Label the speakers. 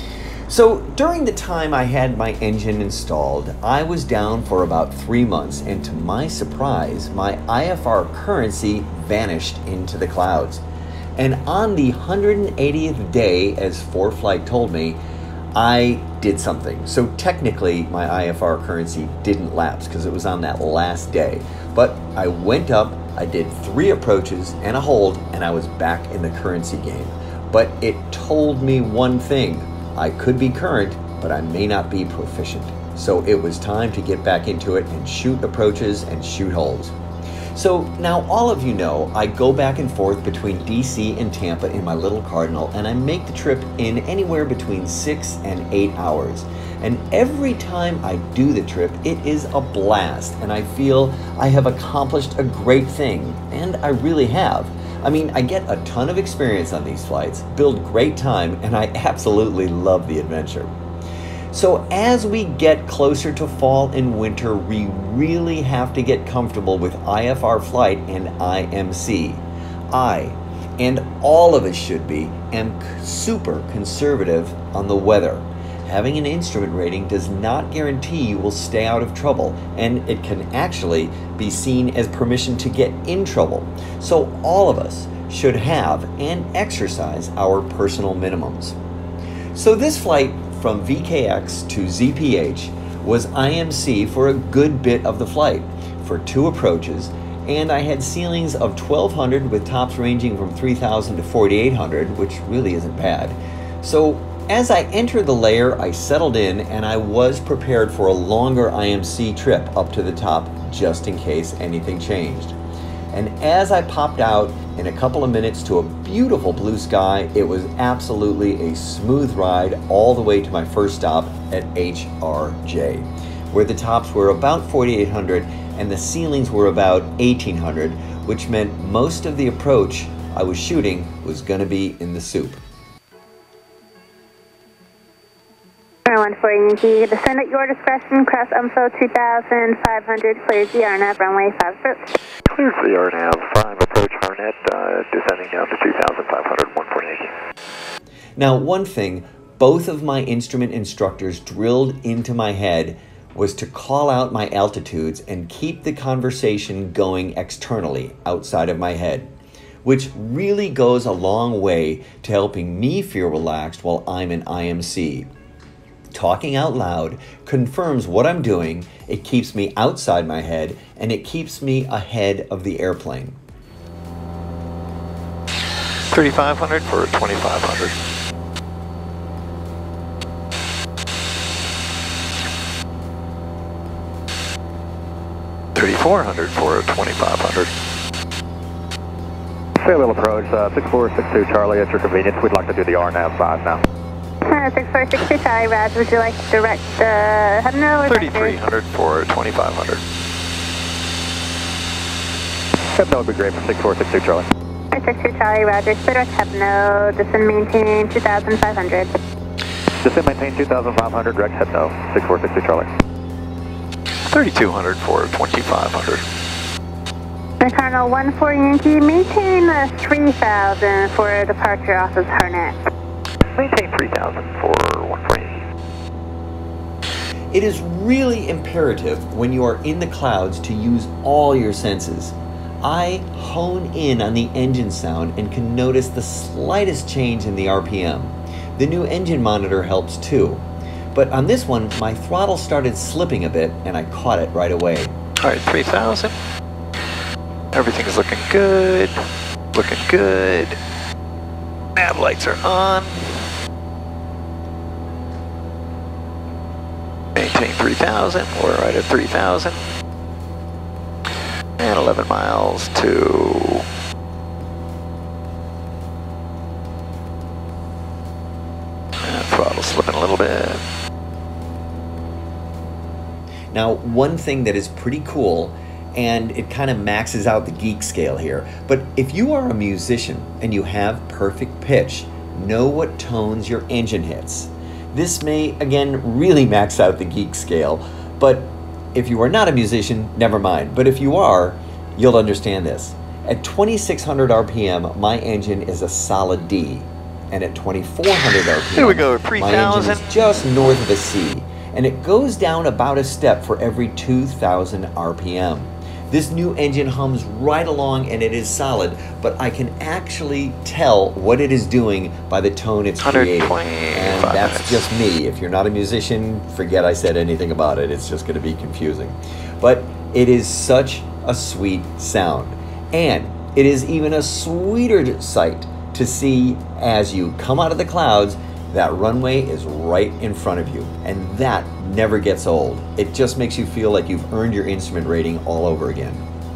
Speaker 1: So during the time I had my engine installed, I was down for about three months, and to my surprise, my IFR currency vanished into the clouds. And on the 180th day, as ForeFlight told me, I did something. So technically, my IFR currency didn't lapse because it was on that last day. But I went up, I did three approaches and a hold, and I was back in the currency game. But it told me one thing I could be current, but I may not be proficient. So it was time to get back into it and shoot approaches and shoot holds. So now all of you know I go back and forth between DC and Tampa in my little Cardinal and I make the trip in anywhere between six and eight hours. And every time I do the trip, it is a blast and I feel I have accomplished a great thing. And I really have. I mean, I get a ton of experience on these flights, build great time, and I absolutely love the adventure. So, as we get closer to fall and winter, we really have to get comfortable with IFR flight and IMC. I, and all of us should be, am super conservative on the weather. Having an instrument rating does not guarantee you will stay out of trouble, and it can actually be seen as permission to get in trouble. So, all of us should have and exercise our personal minimums. So, this flight from VKX to ZPH was IMC for a good bit of the flight for two approaches, and I had ceilings of 1200 with tops ranging from 3000 to 4800, which really isn't bad. So as I entered the layer, I settled in and I was prepared for a longer IMC trip up to the top just in case anything changed. And as I popped out in a couple of minutes to a beautiful blue sky, it was absolutely a smooth ride all the way to my first stop at HRJ, where the tops were about 4,800 and the ceilings were about 1,800, which meant most of the approach I was shooting was going to be in the soup.
Speaker 2: One for Yankee, descend at your discretion, cross UMFO 2500, clears the RNAV, runway 5 approach.
Speaker 3: Clear for the RNAV, 5 approach Harnett, uh, descending down to 2500, 1.8.
Speaker 1: Now, one thing both of my instrument instructors drilled into my head was to call out my altitudes and keep the conversation going externally outside of my head, which really goes a long way to helping me feel relaxed while I'm in IMC talking out loud confirms what I'm doing, it keeps me outside my head, and it keeps me ahead of the airplane.
Speaker 3: 3500 for 2500. Thirty-four hundred for twenty-five hundred.
Speaker 4: Fayetteville approach, uh, 6462 Charlie at your convenience. We'd like to do the RNAV 5 now.
Speaker 2: 6462 Charlie, Raj, would you like to direct the uh, HEPNO or
Speaker 3: Thirty-three hundred for twenty-five hundred.
Speaker 4: That would be great for 6462 Charlie.
Speaker 2: 6462 Charlie, Roger, split with HEPNO, descend maintain 2500.
Speaker 4: Descend maintain 2500, direct HEPNO, 6462 Charlie.
Speaker 3: Thirty-two hundred for twenty-five hundred.
Speaker 2: Cardinal 14 Yankee, maintain uh, 3000 for departure off of Harnett.
Speaker 3: Maintain three thousand for one forty.
Speaker 1: It is really imperative when you are in the clouds to use all your senses. I hone in on the engine sound and can notice the slightest change in the RPM. The new engine monitor helps too. But on this one, my throttle started slipping a bit and I caught it right away.
Speaker 3: All right, three thousand. Everything's looking good. Looking good. Nav lights are on. between 3,000, we're right at 3,000. And 11 miles to uh, throttle slipping a little bit.
Speaker 1: Now, one thing that is pretty cool, and it kind of maxes out the geek scale here, but if you are a musician and you have perfect pitch, know what tones your engine hits. This may, again, really max out the geek scale, but if you are not a musician, never mind. But if you are, you'll understand this. At 2600 RPM, my engine is a solid D. And at 2400 RPM,
Speaker 3: Here we go,
Speaker 1: my engine is just north of a C. And it goes down about a step for every 2000 RPM. This new engine hums right along and it is solid, but I can actually tell what it is doing by the tone it's creating.
Speaker 3: 125
Speaker 1: And that's
Speaker 3: minutes.
Speaker 1: just me. If you're not a musician, forget I said anything about it. It's just going to be confusing. But it is such a sweet sound. And it is even a sweeter sight to see as you come out of the clouds. That runway is right in front of you, and that never gets old. It just makes you feel like you've earned your instrument rating all over again.